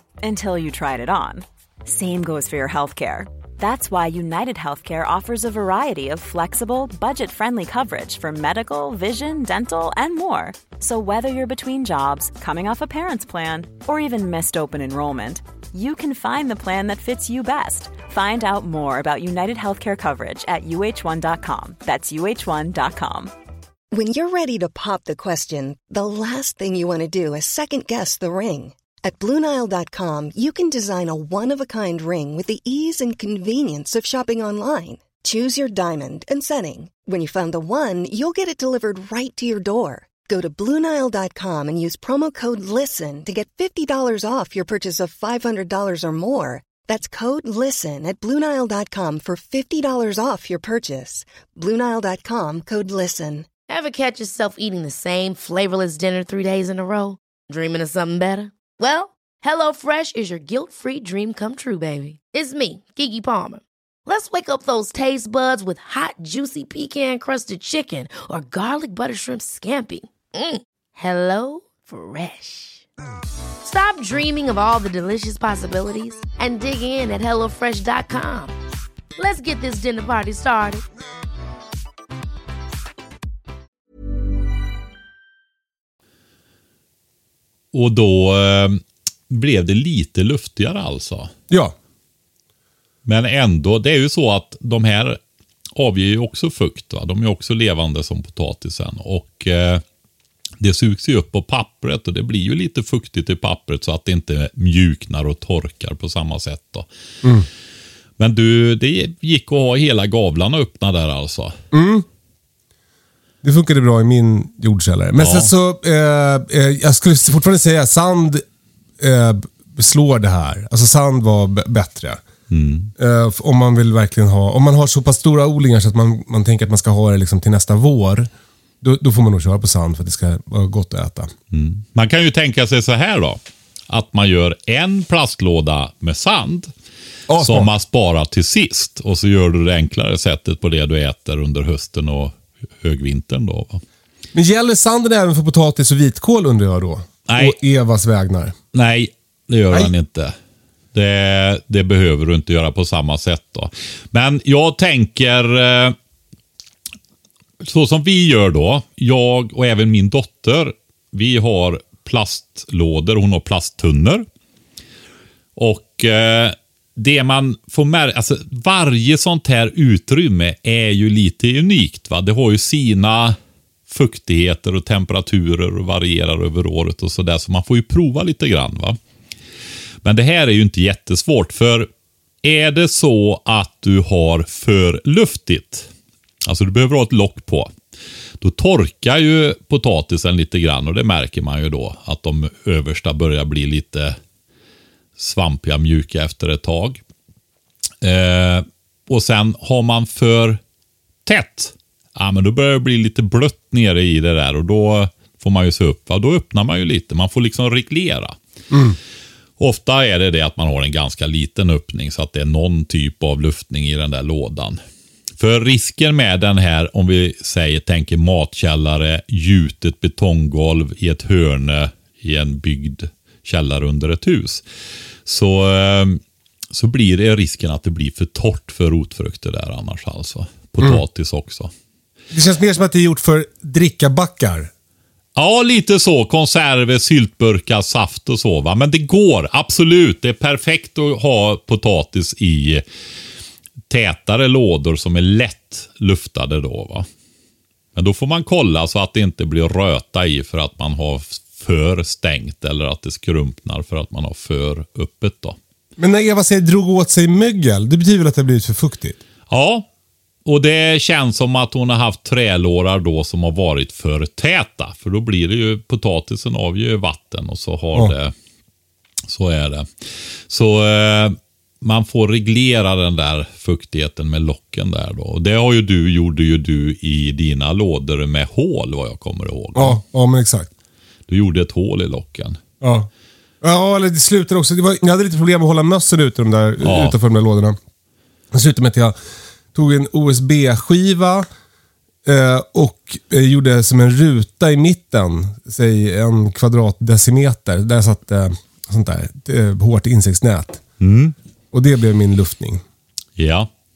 until you tried it on. Same goes for your healthcare. That's why United Healthcare offers a variety of flexible, budget friendly coverage for medical, vision, dental, and more. So, whether you're between jobs, coming off a parent's plan, or even missed open enrollment, you can find the plan that fits you best. Find out more about United Healthcare coverage at uh1.com. That's uh1.com. When you're ready to pop the question, the last thing you want to do is second guess the ring. At Bluenile.com, you can design a one of a kind ring with the ease and convenience of shopping online. Choose your diamond and setting. When you find the one, you'll get it delivered right to your door. Go to Bluenile.com and use promo code LISTEN to get $50 off your purchase of $500 or more. That's code LISTEN at Bluenile.com for $50 off your purchase. Bluenile.com code LISTEN. Ever catch yourself eating the same flavorless dinner three days in a row? Dreaming of something better? Well, HelloFresh is your guilt free dream come true, baby. It's me, Gigi Palmer. Let's wake up those taste buds with hot, juicy pecan crusted chicken or garlic butter shrimp scampi. Mm. Hello Fresh. Stop dreaming of all the delicious possibilities and dig in at HelloFresh.com. Let's get this dinner party started. Och då eh, blev det lite luftigare alltså. Ja, Men ändå, det är ju så att de här avger ju också fukt. Va? De är också levande som potatisen. Och eh, det sugs ju upp på pappret och det blir ju lite fuktigt i pappret så att det inte mjuknar och torkar på samma sätt. Då. Men du, det gick att ha hela gavlarna öppna där alltså. Det funkade bra i min jordkällare. Men Ja. sen så, eh, eh, jag skulle fortfarande säga sand eh, slår det här. Alltså sand var bättre. Eh, f- om man vill verkligen ha, om man har så pass stora odlingar så att man, man tänker att man ska ha det liksom till nästa vår. Då, då får man nog köra på sand för att det ska vara gott att äta. Man kan ju tänka sig så här då. Att man gör en plastlåda med sand. Ja, som man sparar till sist. Och så gör du det enklare sättet på det du äter under hösten och högvintern. Då, va? Men gäller sanden även för potatis och vitkål undrar jag då? Nej. Och Evas vägnar. Nej, det gör Nej. han inte. Det, det behöver du inte göra på samma sätt. då. Men jag tänker, eh, så som vi gör då, jag och även min dotter, vi har plastlådor, hon har plasttunnor. Och eh, det man får märka, alltså varje sånt här utrymme är ju lite unikt. Va? Det har ju sina fuktigheter och temperaturer och varierar över året och sådär. Så man får ju prova lite grann. va. Men det här är ju inte jättesvårt. För är det så att du har för luftigt, alltså du behöver ha ett lock på, då torkar ju potatisen lite grann och det märker man ju då. Att de översta börjar bli lite svampiga, mjuka efter ett tag. Eh, och sen har man för tätt, ja men då börjar det bli lite blött nere i det där och då får man ju se upp. Va? Då öppnar man ju lite, man får liksom reglera. Ofta är det det att man har en ganska liten öppning så att det är någon typ av luftning i den där lådan. För risken med den här, om vi säger, tänker matkällare, gjutet betonggolv i ett hörne i en byggd källare under ett hus. Så, eh, så blir det risken att det blir för torrt för rotfrukter där annars alltså. Potatis också. Det känns mer som att det är gjort för drickabackar. Ja, lite så. Konserver, syltburkar, saft och så. Va? Men det går, absolut. Det är perfekt att ha potatis i tätare lådor som är lätt luftade då. Va? Men då får man kolla så att det inte blir röta i för att man har för stängt eller att det skrumpnar för att man har för öppet. Då. Men när Eva säger drog åt sig mögel, det betyder väl att det har blivit för fuktigt? Ja, och det känns som att hon har haft trälårar då som har varit för täta. För då blir det ju, potatisen avger vatten och så har Ja. det, så är det. Så eh, man får reglera den där fuktigheten med locken där då. Och det har ju du, gjorde ju du i dina lådor med hål vad jag kommer ihåg. Ja, ja men exakt. Du gjorde ett hål i locken. Ja. Ja, eller det slutade också. Det var, jag hade lite problem att hålla mössen ute de där, Ja. utanför de där lådorna. Det slutade med att jag tog en OSB-skiva eh, och eh, gjorde som en ruta i mitten. Säg en kvadratdecimeter. Där satt eh, sånt där eh, hårt insektsnät. Och det blev min luftning. Ja.